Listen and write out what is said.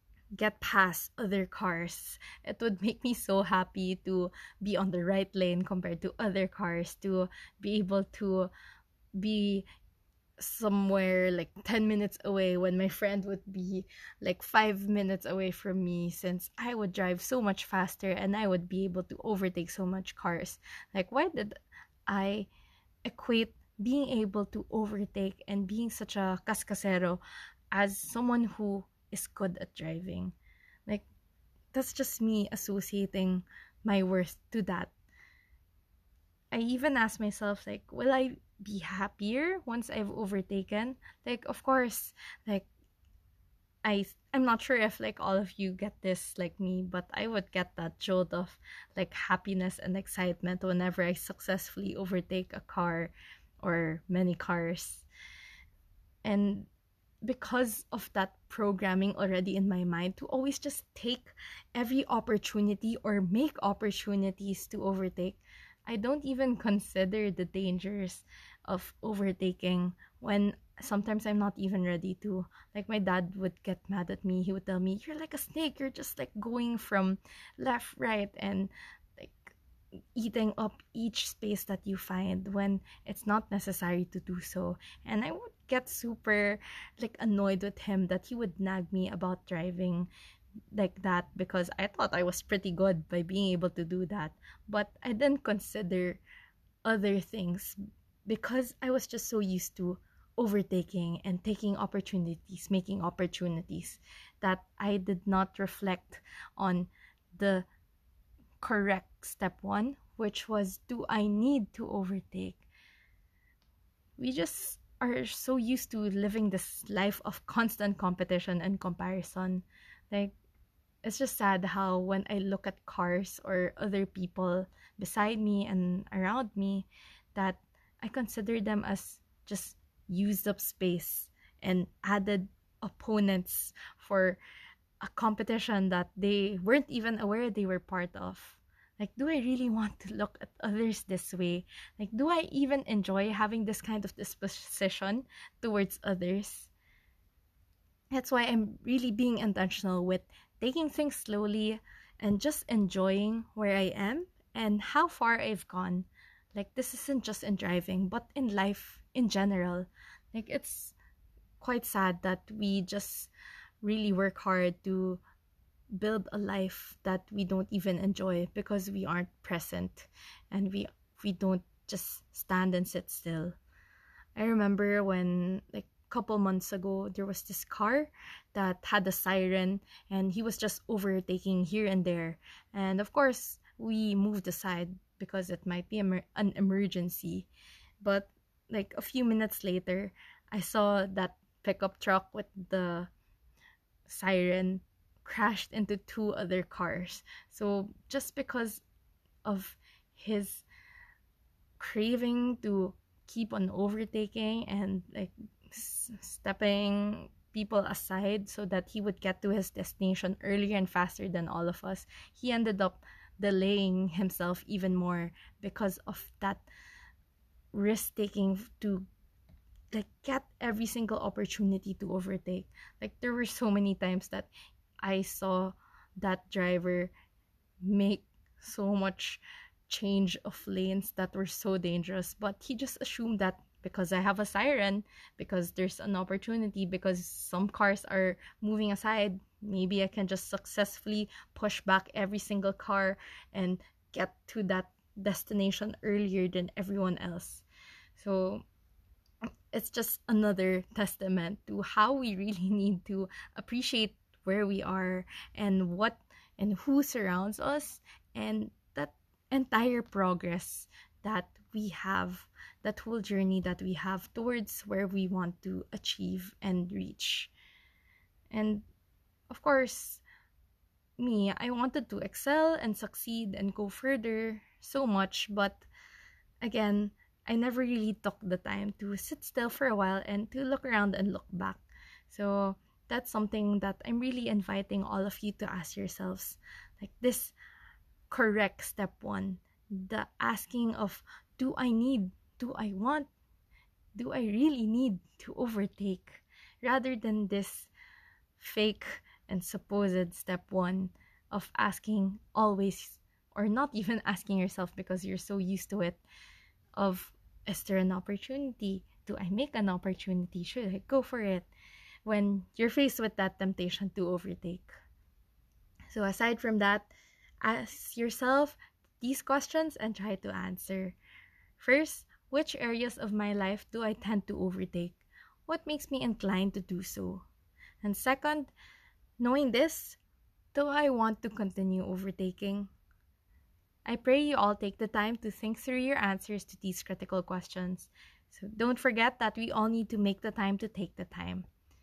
get past other cars. It would make me so happy to be on the right lane compared to other cars, to be able to be somewhere like 10 minutes away when my friend would be like 5 minutes away from me since I would drive so much faster and I would be able to overtake so much cars. Like why did I equate being able to overtake and being such a kaskasero as someone who is good at driving. Like, that's just me associating my worth to that. I even ask myself, like, will I be happier once I've overtaken? Like, of course, like, I I'm not sure if like all of you get this like me, but I would get that jolt of like happiness and excitement whenever I successfully overtake a car or many cars. And because of that programming already in my mind to always just take every opportunity or make opportunities to overtake, I don't even consider the dangers of overtaking when sometimes I'm not even ready to. Like my dad would get mad at me. He would tell me, "You're like a snake. You're just like going from left, right, and like eating up each space that you find when it's not necessary to do so." And I would get super like annoyed with him that he would nag me about driving like that because I thought I was pretty good by being able to do that. But I didn't consider other things because I was just so used to overtaking and taking opportunities, making opportunities, that I did not reflect on the correct step one, which was do I need to overtake? We just are so used to living this life of constant competition and comparison. Like, it's just sad how when I look at cars or other people beside me and around me, that I consider them as just used up space and added opponents for a competition that they weren't even aware they were part of. Like, do I really want to look at others this way? Like, do I even enjoy having this kind of disposition towards others? That's why I'm really being intentional with taking things slowly and just enjoying where I am and how far I've gone. Like, this isn't just in driving, but in life in general. Like it's quite sad that we just really work hard to build a life that we don't even enjoy because we aren't present and we we don't just stand and sit still. I remember when like a couple months ago there was this car that had a siren and he was just overtaking here and there and of course we moved aside because it might be an emergency but like a few minutes later, I saw that pickup truck with the siren crashed into two other cars. So just because of his craving to keep on overtaking and like s- stepping people aside so that he would get to his destination earlier and faster than all of us, he ended up delaying himself even more because of that risk taking to like get every single opportunity to overtake. Like there were so many times that i saw that driver make so much change of lanes that were so dangerous but he just assumed that because i have a siren because there's an opportunity because some cars are moving aside maybe i can just successfully push back every single car and get to that destination earlier than everyone else. So it's just another testament to how we really need to appreciate where we are and what and who surrounds us and that entire progress that we have that whole journey that we have towards where we want to achieve and reach and of course me i wanted to excel and succeed and go further so much, but again, I never really took the time to sit still for a while and to look around and look back. So that's something that I'm really inviting all of you to ask yourselves. Like this correct step one, the asking of do I need, do I want, do I really need to overtake rather than this fake and supposed step one of asking always or not even asking yourself because you're so used to it of is there an opportunity? Do i make an opportunity? Should i go for it? When you're faced with that temptation to overtake. So aside from that ask yourself these questions and try to answer. First which areas of my life do i tend to overtake? What makes me inclined to do so? And second knowing this do i want to continue overtaking I pray you all take the time to think through your answers to these critical questions. So don't forget that we all need to make the time to take the time.